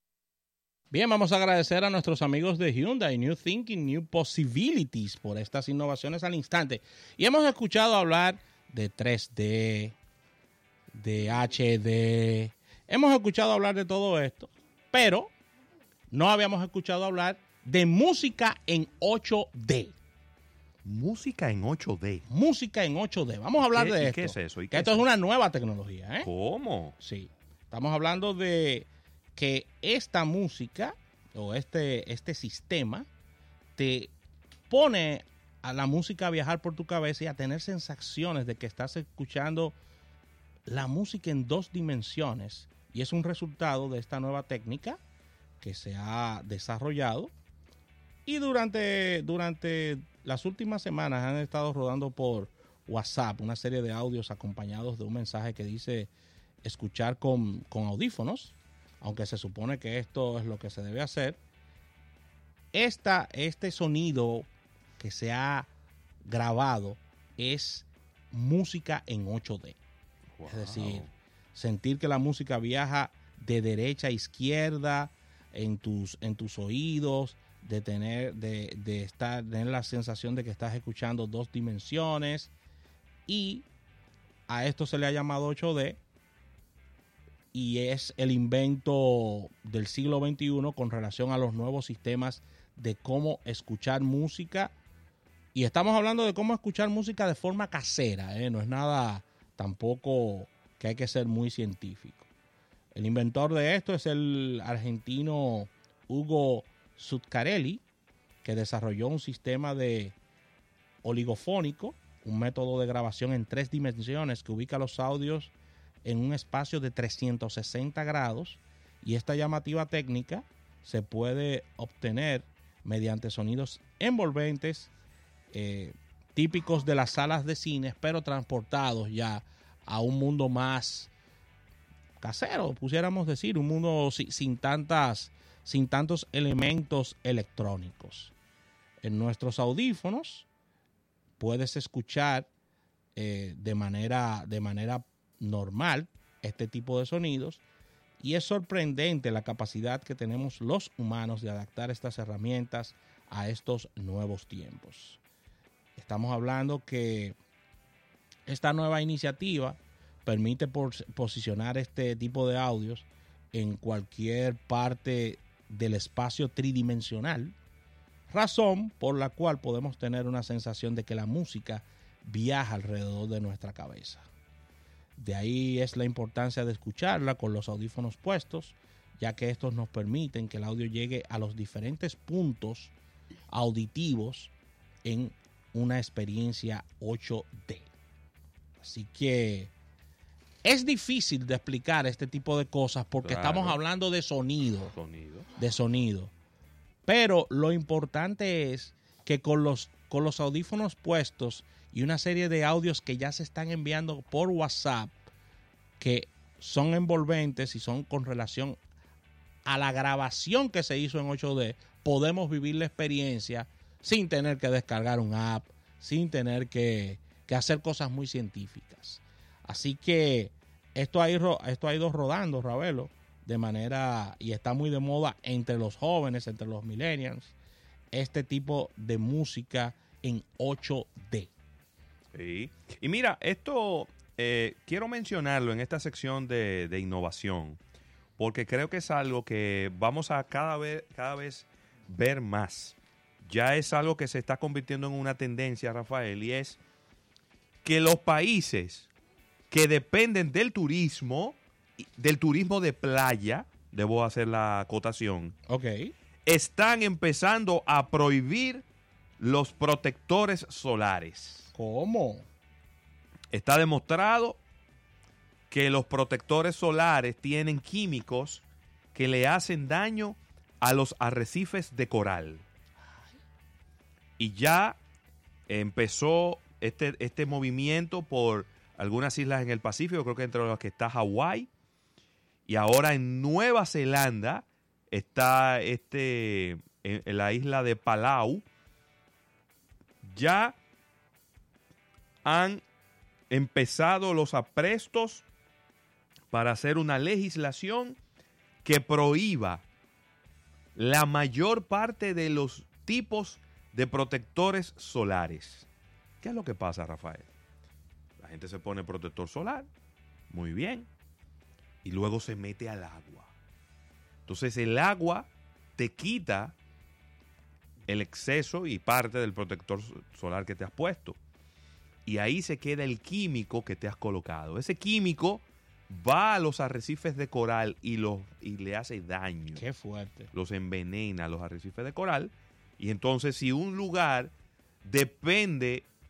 Bien, vamos a agradecer a nuestros amigos de Hyundai, New Thinking, New Possibilities, por estas innovaciones al instante. Y hemos escuchado hablar de 3D, de HD, hemos escuchado hablar de todo esto, pero no habíamos escuchado hablar de música en 8D. Música en 8D. Música en 8D. Vamos a hablar ¿Qué- de esto. qué es eso? ¿Y Que qué esto es es una nueva tecnología, ¿eh? ¿Cómo? Sí. Estamos hablando de que esta música o este, este sistema te pone a la música a viajar por tu cabeza y a tener sensaciones de que estás escuchando la música en dos dimensiones. Y es un resultado de esta nueva técnica que se ha desarrollado. Y durante, durante las últimas semanas han estado rodando por WhatsApp una serie de audios acompañados de un mensaje que dice escuchar con, con audífonos, aunque se supone que esto es lo que se debe hacer. Esta, este sonido que se ha grabado es música en 8D. Es decir, sentir que la música viaja de derecha a izquierda en tus, en tus oídos, de tener, de, de estar, tener la sensación de que estás escuchando dos dimensiones. Y a esto se le ha llamado 8D. Y es el invento del siglo XXI con relación a los nuevos sistemas de cómo escuchar música. Y estamos hablando de cómo escuchar música de forma casera, ¿eh? no es nada tampoco que hay que ser muy científico. El inventor de esto es el argentino Hugo Zuccarelli, que desarrolló un sistema de oligofónico, un método de grabación en tres dimensiones que ubica los audios en un espacio de 360 grados y esta llamativa técnica se puede obtener mediante sonidos envolventes eh, típicos de las salas de cines, pero transportados ya a un mundo más casero, pusiéramos decir, un mundo si- sin tantas, sin tantos elementos electrónicos. En nuestros audífonos puedes escuchar eh, de manera, de manera normal este tipo de sonidos y es sorprendente la capacidad que tenemos los humanos de adaptar estas herramientas a estos nuevos tiempos. Estamos hablando que esta nueva iniciativa permite posicionar este tipo de audios en cualquier parte del espacio tridimensional, razón por la cual podemos tener una sensación de que la música viaja alrededor de nuestra cabeza. De ahí es la importancia de escucharla con los audífonos puestos, ya que estos nos permiten que el audio llegue a los diferentes puntos auditivos en una experiencia 8D. Así que es difícil de explicar este tipo de cosas porque Claro. estamos hablando de sonido, Sonido. de sonido. Pero lo importante es que con los, con los audífonos puestos y una serie de audios que ya se están enviando por WhatsApp, que son envolventes y son con relación a la grabación que se hizo en 8D, podemos vivir la experiencia sin tener que descargar un app, sin tener que, que hacer cosas muy científicas. Así que esto ha, ido, esto ha ido rodando, Ravelo, de manera, y está muy de moda entre los jóvenes, entre los millennials, este tipo de música en 8D. Sí. Y mira, esto eh, quiero mencionarlo en esta sección de, de innovación, porque creo que es algo que vamos a cada vez, cada vez ver más. Ya es algo que se está convirtiendo en una tendencia, Rafael, y es que los países que dependen del turismo, del turismo de playa, debo hacer la acotación, Ok. están empezando a prohibir los protectores solares. ¿Cómo? Está demostrado que los protectores solares tienen químicos que le hacen daño a los arrecifes de coral. Y ya empezó este, este movimiento por algunas islas en el Pacífico, creo que entre las que está Hawái. Y ahora en Nueva Zelanda está este, la isla de Palau, ya han empezado los aprestos para hacer una legislación que prohíba la mayor parte de los tipos de protectores solares. ¿Qué es lo que pasa, Rafael? Gente se pone protector solar, muy bien, y luego se mete al agua. Entonces el agua te quita el exceso y parte del protector solar que te has puesto. Y ahí se queda el químico que te has colocado. Ese químico va a los arrecifes de coral y, los, y le hace daño. Qué fuerte. Los envenena a los arrecifes de coral. Y entonces si un lugar depende